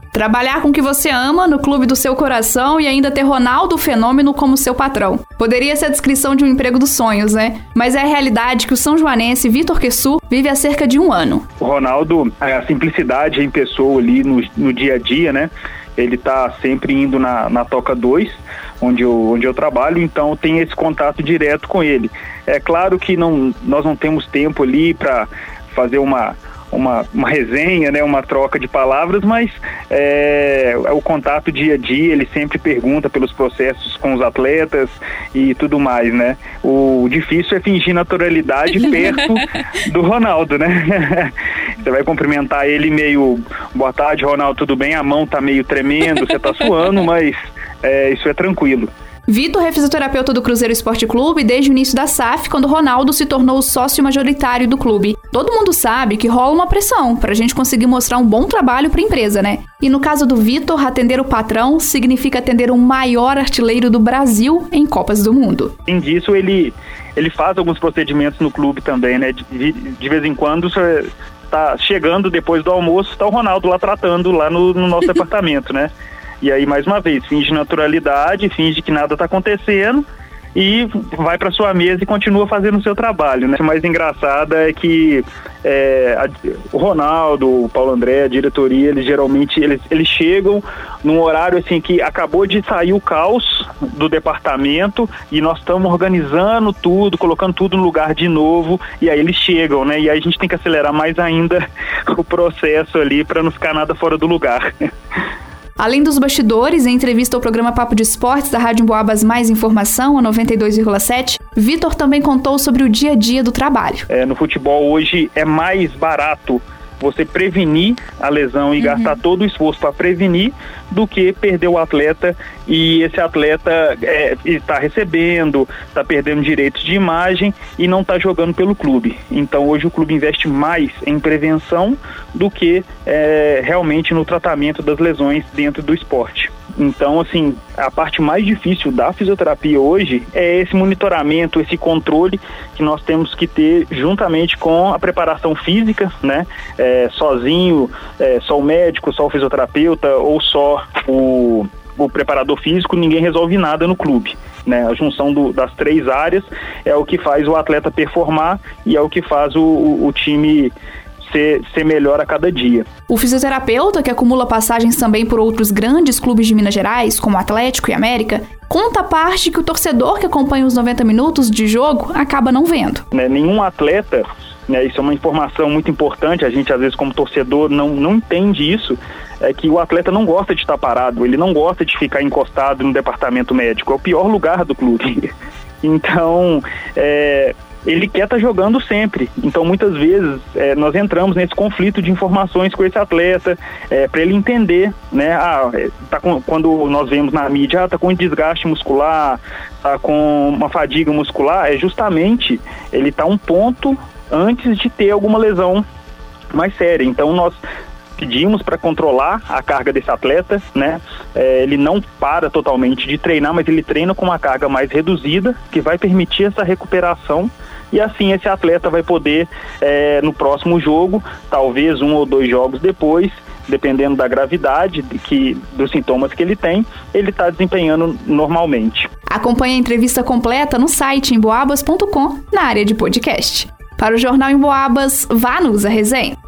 Trabalhar com o que você ama no clube do seu coração e ainda ter Ronaldo Fenômeno como seu patrão. Poderia ser a descrição de um emprego dos sonhos, né? Mas é a realidade que o São Joanense Vitor Quessu vive há cerca de um ano. O Ronaldo, a simplicidade em pessoa ali no, no dia a dia, né? Ele tá sempre indo na, na Toca 2, onde eu, onde eu trabalho, então tem esse contato direto com ele. É claro que não, nós não temos tempo ali para fazer uma uma, uma resenha, né, uma troca de palavras, mas é, é, o contato dia a dia, ele sempre pergunta pelos processos com os atletas e tudo mais, né? O difícil é fingir naturalidade perto do Ronaldo, né? Você vai cumprimentar ele meio, boa tarde, Ronaldo, tudo bem? A mão tá meio tremendo, você tá suando, mas é, isso é tranquilo. Vitor é fisioterapeuta do Cruzeiro Esporte Clube desde o início da SAF, quando Ronaldo se tornou o sócio majoritário do clube. Todo mundo sabe que rola uma pressão para a gente conseguir mostrar um bom trabalho para a empresa, né? E no caso do Vitor, atender o patrão significa atender o maior artilheiro do Brasil em Copas do Mundo. Além disso, ele, ele faz alguns procedimentos no clube também, né? De, de vez em quando tá chegando depois do almoço, tá o Ronaldo lá tratando lá no, no nosso departamento, né? E aí, mais uma vez, finge naturalidade, finge que nada está acontecendo e vai para sua mesa e continua fazendo o seu trabalho. Né? O mais engraçado é que é, a, o Ronaldo, o Paulo André, a diretoria, eles geralmente eles, eles chegam num horário assim que acabou de sair o caos do departamento e nós estamos organizando tudo, colocando tudo no lugar de novo e aí eles chegam, né? E aí a gente tem que acelerar mais ainda o processo ali para não ficar nada fora do lugar. Além dos bastidores, em entrevista ao programa Papo de Esportes da Rádio Boabas Mais Informação, a 92,7, Vitor também contou sobre o dia a dia do trabalho. É, no futebol hoje é mais barato você prevenir a lesão e uhum. gastar todo o esforço para prevenir do que perder o atleta e esse atleta está é, recebendo, está perdendo direitos de imagem e não está jogando pelo clube. Então hoje o clube investe mais em prevenção do que é, realmente no tratamento das lesões dentro do esporte. Então, assim, a parte mais difícil da fisioterapia hoje é esse monitoramento, esse controle que nós temos que ter juntamente com a preparação física, né? É, sozinho, é, só o médico, só o fisioterapeuta ou só o, o preparador físico, ninguém resolve nada no clube. Né? A junção do, das três áreas é o que faz o atleta performar e é o que faz o, o, o time ser, ser melhor a cada dia. O fisioterapeuta, que acumula passagens também por outros grandes clubes de Minas Gerais, como Atlético e América, conta a parte que o torcedor que acompanha os 90 minutos de jogo acaba não vendo. Né, nenhum atleta, né, isso é uma informação muito importante, a gente às vezes como torcedor não, não entende isso, é que o atleta não gosta de estar parado, ele não gosta de ficar encostado no departamento médico, é o pior lugar do clube. Então, é, ele quer estar tá jogando sempre. Então, muitas vezes, é, nós entramos nesse conflito de informações com esse atleta, é, para ele entender, né? Ah, é, tá com, quando nós vemos na mídia, ah, tá com desgaste muscular, tá com uma fadiga muscular, é justamente ele tá um ponto antes de ter alguma lesão mais séria. Então, nós pedimos para controlar a carga desse atleta, né? É, ele não para totalmente de treinar, mas ele treina com uma carga mais reduzida, que vai permitir essa recuperação e assim esse atleta vai poder é, no próximo jogo, talvez um ou dois jogos depois, dependendo da gravidade de que, dos sintomas que ele tem, ele está desempenhando normalmente. Acompanhe a entrevista completa no site emboabas.com, na área de podcast. Para o Jornal Emboabas, vá nos a resenha.